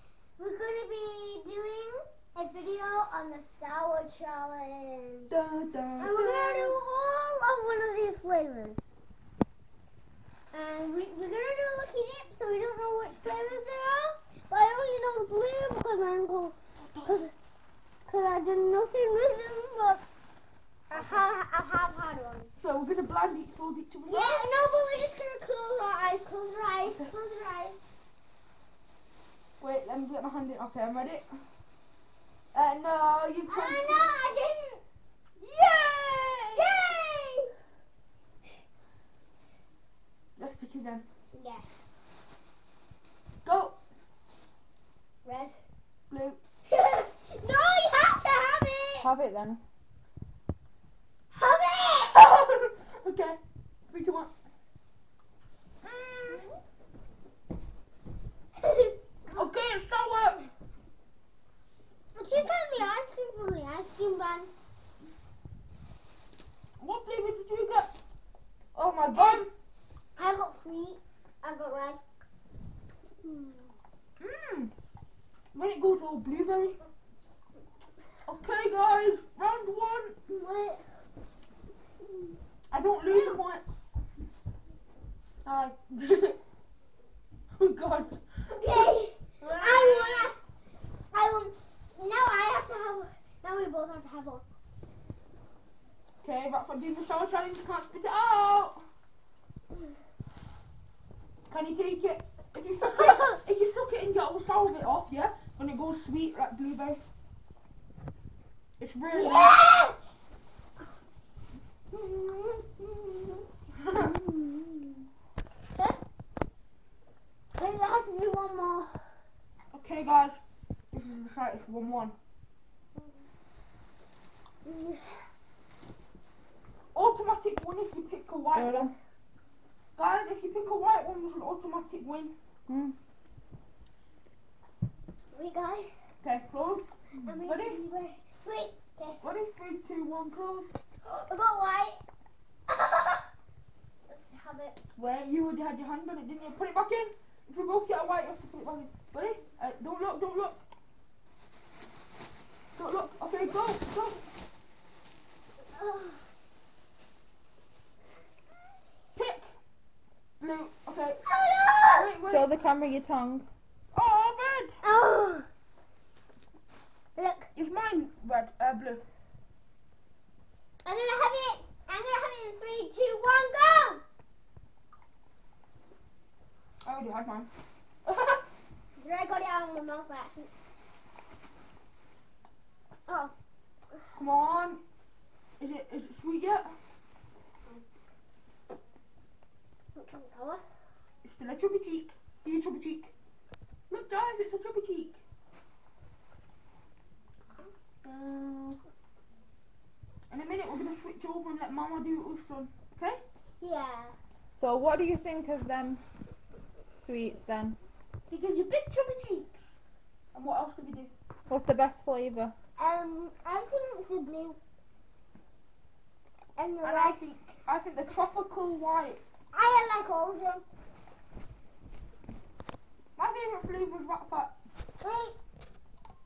we're gonna be doing a video on the sour challenge. Da, da, And we're gonna do all of one of these flavors. And we, we're gonna do a lucky dip, so we don't know which flavors they are. But I only know the blue because my uncle, because cause I did nothing with them, but I have, I have had one. So we're gonna blind each fold each other. Yeah, no, but we're just gonna close our eyes, close our eyes, close our eyes. Me get my hand in. Okay, I'm ready. Uh, no, you I tried. know, I didn't. Yay! Yay! Let's pick again. Yes. Go. Red. Blue. no, you have to have it. Have it then. Have it. okay. Three, two, one. Okay, it's sour. It tastes like the ice cream from the ice cream van. What flavor did you get? Oh my god. I got sweet. Got red. Mmm. When it goes all blueberry. Okay, guys. Round one. What? I don't lose a point. Hi. oh god. Okay. I wanna. I want. Now I have to have. Now we both have to have one. Okay, right for doing the sour challenge, you can't spit it out. Can you take it? If you suck it, if you suck it in, you will solve it off, yeah? When it goes sweet like blueberry. It's really Yes. I have to do one more. Okay guys, this is the site, it's 1-1. Automatic win if you pick a white one. On. Guys, if you pick a white one, it's an automatic win. Mm. Wait, guys. Okay, close. I'm Ready? making Wait. Wait. Okay. Ready? 3, 2, 1, close. I got white. Let's have it. Where you already had your hand on it, didn't you? Put it back in. If we both get a white, you have to put it back in. Ready? Uh, don't look, don't look. Don't look. Okay, go, go. Pick. Blue. Okay. Wait, wait. Show the camera your tongue. Oh, red. Oh. Look, Is mine red? Uh, blue. I'm gonna have it. I'm gonna have it in three, two, one, go. I already had mine. I got it out of my mouth by accident. Oh. Come on. Is it is it sweet yet? It comes sour. It's still a chubby cheek. Do your chubby cheek. Look, guys, it's a chubby cheek. Uh, in a minute, we're gonna switch over and let Mama do it with son. Okay? Yeah. So what do you think of them sweets then? He gives you big chubby cheeks. And what else do we do? What's the best flavour? Um, I think it's the blue. And the And I think I think the tropical white. I like all of them. My favourite flavour is fat. Wait.